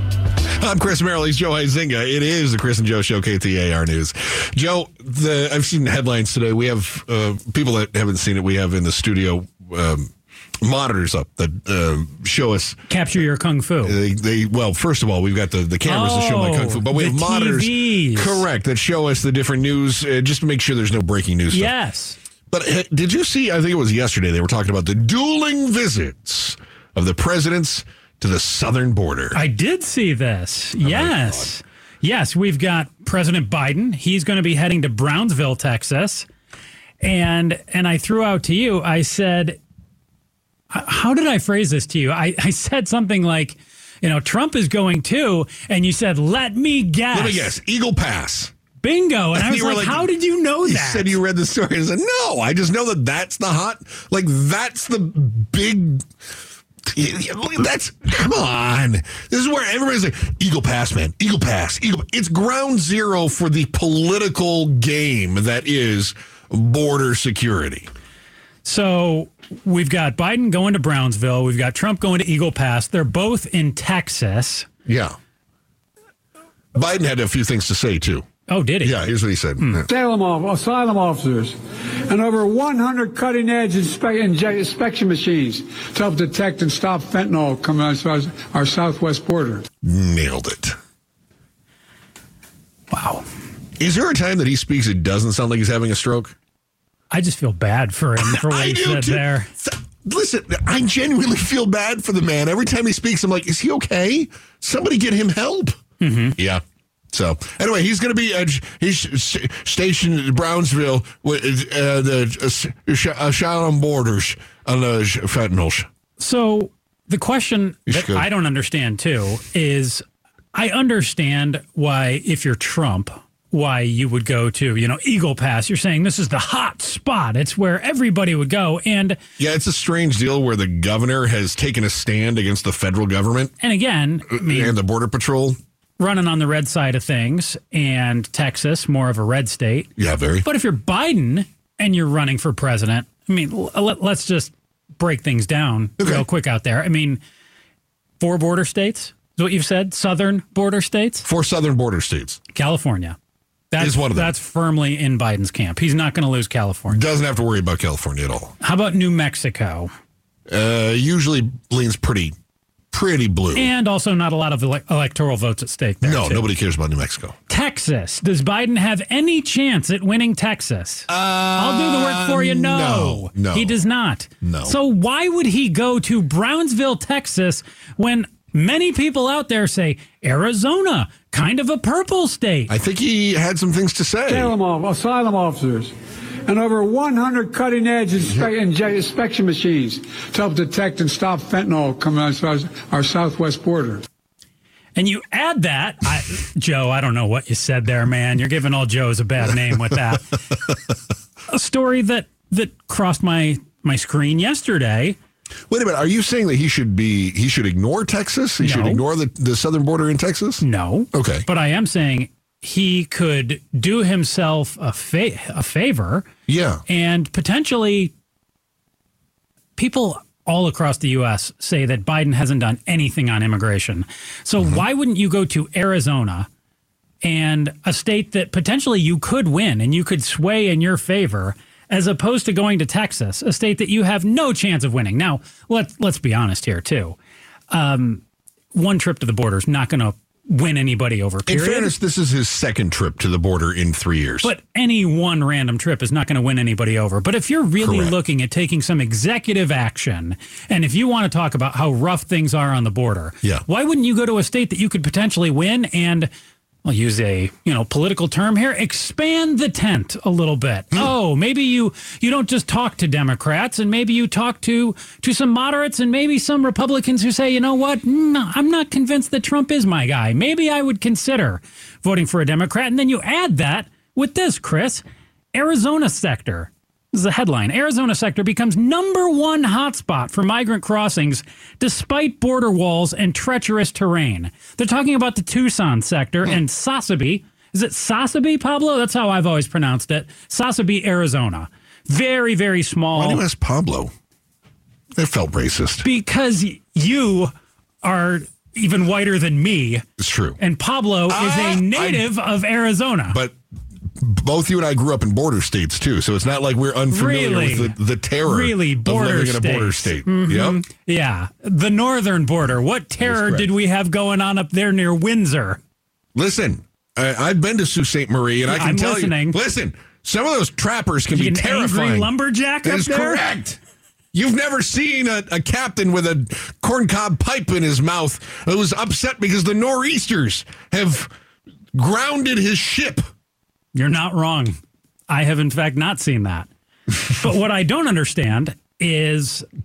I'm Chris Merrill. He's Joe Huizinga. It is the Chris and Joe Show, KTAR News. Joe, the I've seen headlines today. We have uh, people that haven't seen it. We have in the studio um, monitors up that uh, show us. Capture your kung fu. They, they well, first of all, we've got the, the cameras that show my kung fu, but we Oh, have the monitors, TVs. correct, that show us the different news, uh, just to make sure there's no breaking news. stuff. Yes. But uh, did you see? I think it was yesterday. They were talking about the dueling visits of the presidents to the southern border. I did see this. Oh yes. Yes, we've got President Biden. He's going to be heading to Brownsville, Texas. And and I threw out to you, I said, how did I phrase this to you? I, I said something like, you know, Trump is going too. And you said, let me guess. Let me guess. Eagle Pass. Bingo. And I was like, like- how did you know that? You said you read the story. I said, no, I just know that that's the hot, like, that's the big. That's come on. This is where everybody's like Eagle Pass, man. Eagle Pass. Eagle. It's ground zero for the political game that is border security. So we've got Biden going to Brownsville. We've got Trump going to Eagle Pass. They're both in Texas. Yeah. Biden had a few things to say too. Oh, did he? Yeah, here's what he said. Hmm. asylum, asylum officers and over 100 cutting edge inspe- inje- inspection machines to help detect and stop fentanyl coming across our, our southwest border. Nailed it. Wow. Is there a time that he speaks it doesn't sound like he's having a stroke? I just feel bad for him for what I he said too. there. Listen, I genuinely feel bad for the man. Every time he speaks, I'm like, is he okay? Somebody get him help. Mm-hmm. Yeah. So anyway, he's going to be uh, he's stationed in Brownsville with uh, the uh, uh, Shalom borders on the fentanyls. So the question that. I don't understand too is I understand why if you're Trump, why you would go to, you know, Eagle Pass. You're saying this is the hot spot. It's where everybody would go. And Yeah, it's a strange deal where the governor has taken a stand against the federal government and again, uh, I mean, and the border patrol. running on the red side of things and Texas, more of a red state. Yeah, very. But if you're Biden and you're running for president, I mean, let, us just break things down Okay. real quick out there. I mean, four border states is what you've said. Southern border states, Four southern border states California. That's Is one of them. That's firmly in Biden's camp. He's not going to lose California. doesn't have to worry about California at all. How about New Mexico? Uh, usually leans pretty, pretty blue. And also not a lot of ele- electoral votes at stake there. no, too. nobody cares about New Mexico. Texas. Does Biden have any chance at winning Texas? I'll do the work for you. No. no, no. He does not. No. So why would he go to Brownsville, Texas when many people out there say Arizona, kind of a purple state? I think he had some things to say. Asylum, asylum officers and over 100 cutting edge inspe- inje- inspection machines to help detect and stop fentanyl coming out our, our southwest border. and you add that, I, Joe, I don't know what you said there, man. You're giving all Joes a bad name with that. a story that that crossed my my screen yesterday. Wait a minute. Are you saying that he should be? He should ignore Texas? He should ignore the, the southern border in Texas? No. Okay. But I am saying he could do himself a fa- a favor Yeah. and potentially people all across the US say that Biden hasn't done anything on immigration. So Mm-hmm. why wouldn't you go to Arizona and a state that potentially you could win and you could sway in your favor as opposed to going to Texas, a state that you have no chance of winning. Now, let's let's be honest here too. Um, one trip to the border is not going to win anybody over. In Period. fairness, this is his second trip to the border in three years. But any one random trip is not going to win anybody over. But if you're really Correct. looking at taking some executive action, and if you want to talk about how rough things are on the border, Yeah. why wouldn't you go to a state that you could potentially win and I'll use a you know political term here. Expand the tent a little bit. Hmm. Oh, maybe you you don't just talk to Democrats, and maybe you talk to to some moderates, and maybe some Republicans who say, you know what, no, I'm not convinced that Trump is my guy. Maybe I would consider voting for a Democrat, and then you add that with this, Chris, Arizona sector. This is a headline. Arizona sector becomes number one hotspot for migrant crossings despite border walls and treacherous terrain. They're talking about the Tucson sector and Sasabe. Is it Sasabe, Pablo? That's how I've always pronounced it. Sasabe, Arizona. very, very small. Why do you ask Pablo? It felt racist. because you are even whiter than me, It's true. and Pablo is Ah, a native of Arizona. But both you and I grew up in border states too, so it's not like we're unfamiliar Really? with the, the terror Really, of border living in a border states. Mm-hmm. state. Yep. yeah, the northern border. What terror did we have going on up there near Windsor? Listen, I, I've been to Sault Ste. Marie, and I can I'm tell listening. you. Listen, some of those trappers can be An terrifying. angry lumberjack That up is there. correct. You've never seen a, a captain with a corncob pipe in his mouth that was upset because the nor'easters have grounded his ship. You're not wrong. I have, in fact, not seen that. but what I don't understand is